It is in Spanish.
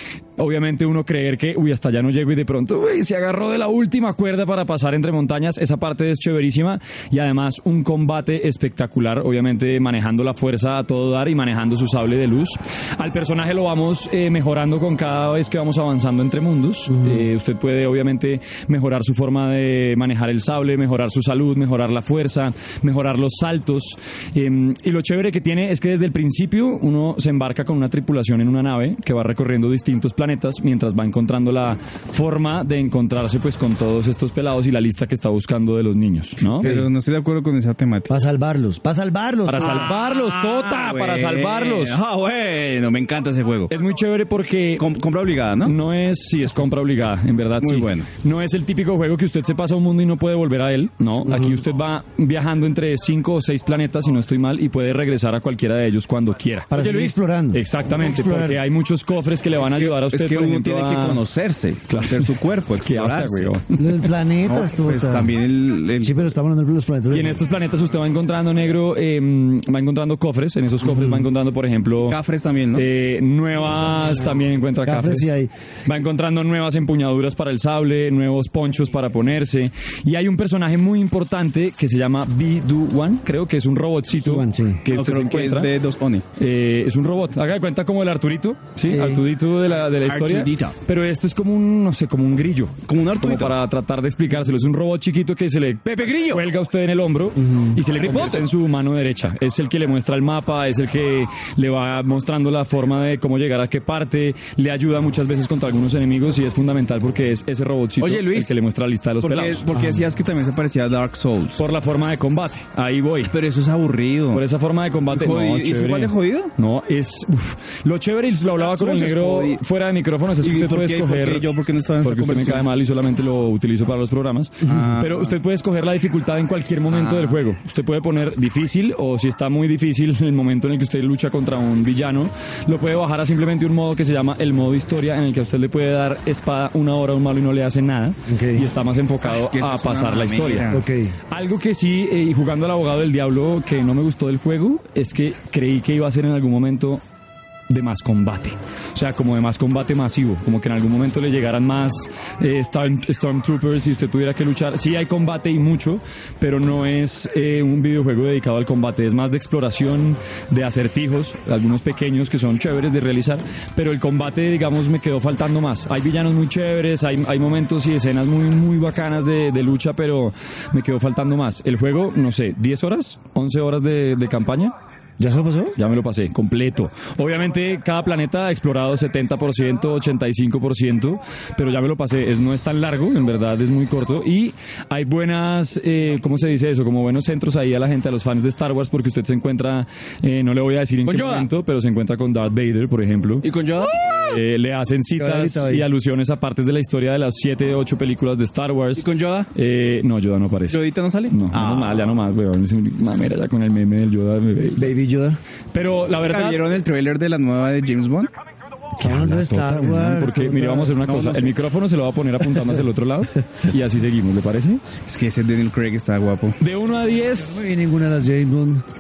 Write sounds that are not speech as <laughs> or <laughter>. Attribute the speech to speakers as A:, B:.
A: obviamente uno creer que, uy, hasta allá no llego y de pronto, uy, se agarró de la última cuerda para pasar entre montañas. Esa parte es chéverísima y además un combate espectacular, obviamente manejando la fuerza a todo dar y manejando su sable de luz. Al personaje lo vamos eh, mejorando con cada vez que vamos avanzando entre mundos. Eh, usted puede obviamente mejorar su forma de manejar el sable, mejorar su salud, mejorar la fuerza, mejorar los saltos. Eh, y lo chévere que tiene es que desde el principio uno se embarca con una tripulación en una nave que va recorriendo distintos planetas mientras va encontrando la forma de encontrarse pues con todos estos pelados y la lista que está buscando de los niños, ¿no?
B: Pero no estoy de acuerdo con esa temática.
C: Para salvarlos, para salvarlos.
A: Para salvarlos, Tota, para salvarlos.
B: Ah, bueno, me encanta ese juego.
A: Es muy chévere porque
B: Com- compra obligada, ¿no?
A: No es, sí, es compra obligada, en verdad.
B: Muy
A: sí.
B: bueno.
A: No es el típico juego que usted se pasa a un mundo y no puede volver a él. No, aquí usted va viajando entre cinco o seis planetas, si no estoy mal, y puede regresar a cualquiera de ellos cuando quiera.
C: Para seguir explorando.
A: Exactamente,
C: Explorar.
A: porque hay muchos cofres que le van a ayudar a usted.
B: es que
A: por
B: uno
A: ejemplo,
B: tiene que
A: a- <laughs>
B: conocerse, conocer su cuerpo,
A: Qué arte,
B: explorarse.
A: weón.
C: Ah, Los
B: <laughs> No,
C: planetas, tú.
B: pues, también el, el-
C: Sí, pero estamos hablando de los planetas.
A: Y en estos planetas usted va encontrando negro, eh, va encontrando cofres. En esos cofres va encontrando, por ejemplo,
B: Cafres también, ¿no?
A: Eh, nuevas también encuentra
C: Cafres
A: cafres.
C: sí hay.
A: Va encontrando nuevas empuñaduras para el sable, nuevos ponchos para ponerse. Y hay un personaje muy importante que se llama B-Do-One, creo que es un robotcito
C: B-Do-One, sí.
A: que
B: No,
A: usted se
B: creo que es
A: encuentra.
B: de dos Oni.
A: Eh, es un robot. Haga de cuenta como el Arturito, ¿sí?
C: Sí.
A: Arturito de la, de la historia.
B: Arturito.
A: Pero esto es como un, no sé, como un grillo.
B: Como un Arturito.
A: Como para tratar de explicárselo. Es un robot chiquito que se le
B: Pepe Grillo.
A: cuelga a usted en el hombro y se le convierte en su mano derecha. Es el que le muestra el mapa, es el que le va mostrando la forma de cómo llegar a qué parte. Le ayuda muchas veces contra algunos enemigos y es fundamental porque es ese robotcito
B: Oye, Luis,
A: el que le muestra la lista de los
B: Porque,
A: pelados. Ah.
B: porque decías que también se parecía a Dark Souls.
A: Por la forma de combate. Ahí voy.
B: Pero eso es aburrido.
A: Por esa forma de combate.
B: Jodi-
A: no,
B: ¿es
A: chévere.
B: igual de jodido?
A: No, es. uf. Lo chévere, y lo hablaba con
B: Solo
A: el
B: es
A: negro
B: jodido.
A: fuera de micrófonos, es que
B: ¿Y
A: usted
B: por
A: puede
B: qué- por qué
A: escoger.
B: yo? ¿Por qué no estaba en esa
A: Porque usted me
B: conversación?
A: cae mal y solamente lo utilizo para los programas.
B: Ah.
A: Pero usted puede escoger la dificultad en cualquier momento del juego. Usted puede poner difícil o si está muy difícil en el momento en el que usted lucha contra un villano, lo puede bajar a simplemente un modo que se llama el modo historia, en el que a usted le puede dar espada una hora a un malo y no le hace nada.
C: Ok.
A: Y está más enfocado
B: Es que eso
A: a
B: es una
A: pasar la
B: mamera.
A: historia.
C: Ok.
A: Algo que sí, eh, y jugando al abogado del diablo, que no me gustó del juego, es que creí que iba a ser en algún momento de más combate. O sea, como de más combate masivo. Como que en algún momento le llegaran más eh, Storm- Stormtroopers y usted tuviera que luchar. Sí hay combate y mucho, pero no es eh, un videojuego dedicado al combate. Es más de exploración, de acertijos, algunos pequeños que son chéveres de realizar. Pero el combate, digamos, me quedó faltando más. Hay villanos muy chéveres, hay, hay momentos y escenas muy, muy bacanas de, de lucha, pero me quedó faltando más. El juego, no sé, 10 horas, 11 horas de- de campaña.
C: ¿Ya se lo pasó?
A: Ya me lo pasé, completo. Obviamente cada planeta ha explorado 70%, 85%, pero ya me lo pasé. Es, no es tan largo, en verdad es muy corto. Y hay buenas, eh, ¿cómo se dice eso? Como buenos centros ahí a la gente, a los fans de Star Wars, porque usted se encuentra, eh, no le voy a decir en
B: Con
A: qué
B: Yoda.
A: momento, pero se encuentra con Darth Vader, por ejemplo.
B: ¿Y con Yoda?
A: Eh, le hacen citas
C: Yoda ahí.
A: y alusiones a partes de la historia de las 7, 8 películas de Star
B: ¿Y
A: Wars.
B: con Yoda?
A: Eh, no, Yoda no aparece.
B: ¿Yodita no sale?
A: No,
C: Ah.
A: no más, ya no más, weón. Es un- Mamera, ya con el meme del Yoda. bebé.
C: Baby Yoda.
A: Pero
B: Ah,
A: la verdad.
B: ¿Vieron el tráiler de la nueva de James Bond?
C: Claro, no Star
A: Total,
C: Wars.
A: Porque, mire, vamos a hacer una
B: No,
A: cosa.
B: no sé.
A: El micrófono se lo va a poner apuntando hacia el otro lado y así seguimos, ¿le parece?
B: Es que ese Daniel Craig está guapo.
A: De 1 a
C: No
A: 10,
C: vi ninguna de las James Bond.